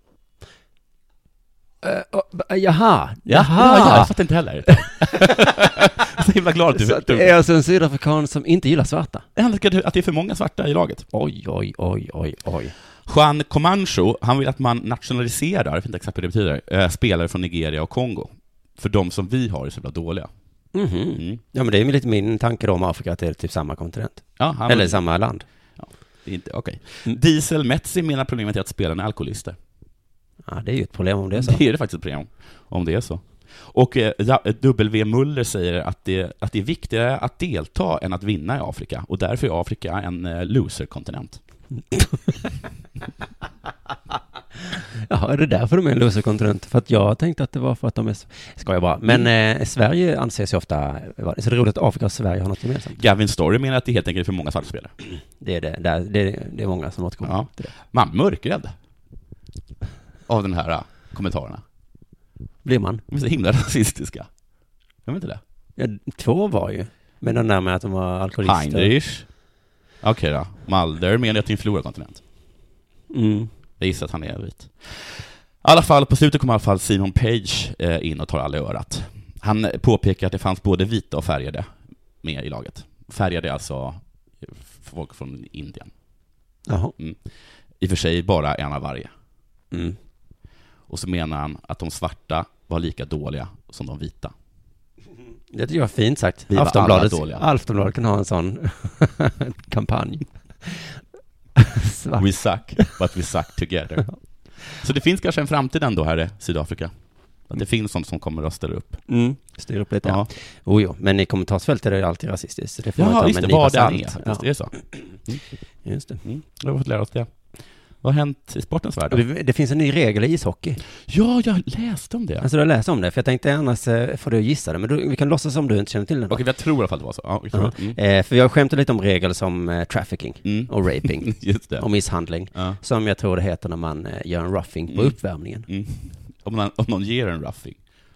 Uh, jaha, Ja, ja, ja, jag fattar inte heller. så himla glad att du... Så att Att det är alltså en sydafrikan som inte gillar svarta? Han tycker att det är för många svarta i laget. Oj, oj, oj, oj, oj. Juan Comancho, han vill att man nationaliserar, jag vet inte exakt vad det betyder, eh, spelare från Nigeria och Kongo. För de som vi har är så jävla dåliga. Mm. Mhm. Ja, men det är ju lite min tanke då om Afrika, att det är typ samma kontinent. Ja, han Eller samma land. Inte, okej. Diesel Metzi menar problemet är att spelarna är alkoholister. Ja, det är ju ett problem om det är så. Det är det faktiskt ett problem, om det är så. Och eh, Ja- W. Muller säger att det, att det är viktigare att delta än att vinna i Afrika, och därför är Afrika en eh, loser-kontinent. Ja, är det därför de är en loserkontinent? För att jag tänkte att det var för att de är... Ska jag bara. Men Mm. eh, Sverige anses ju ofta... vara- Så det är roligt att Afrika och Sverige har något gemensamt. Gavin Story menar att det helt enkelt är för många svarta spelare. Det är det. Där, det, är, det är många som återkommer Ja. till det. Man mörkrädd av den här eh, kommentarerna. blir man. De är så himla rasistiska. De är inte det? Ja, två var ju. Men den där med att de var alkoholister. Heinrich. Okej då. Malder menar jag till en förlorad kontinent. Mm. Jag gissar att han är vit. I alla fall, på slutet kommer i alla fall Simon Page eh, in och tar alla i örat. Han påpekar att det fanns både vita och färgade med i laget. Färgade är alltså folk från Indien. Jaha. I och för sig bara en av varje. Mm. Och så menar han att de svarta var lika dåliga som de vita. Det tycker jag är fint sagt. Vi var Aftonbladet, alla dåliga. Aftonbladet kan ha en sån kampanj. Svart. We suck, but we suck together. Så det finns kanske en framtid ändå här i Sydafrika. Att det finns sånt som kommer att ställa upp. Mm. Styr upp lite. Mm. Ja. Ja, Oh, jo, men i kommentarsfältet är det ju alltid rasistiskt. så Det får man Jaha, ta just med det, en nypa vad det än är. salt. Just, Ja, det är så. just det. Mm, då har vi fått lära oss det. Vad har hänt i sportens värld? då? Det- Det finns en ny regel i ishockey. Ja, jag läste om det. Alltså, jag läste om det, för jag tänkte annars eh, får du gissa det, men du, vi kan låtsas som du inte känner till den. då. Okej, jag tror i alla fall det var så. Ja, jag tror Ja. det. Mm. Eh, för jag skämtade lite om regler som eh, trafficking Mm. och raping Just det. och misshandling, Ja. som jag tror det heter när man eh, gör en roughing på Mm. uppvärmningen. Mm. Om, någon, om någon ger en roughing.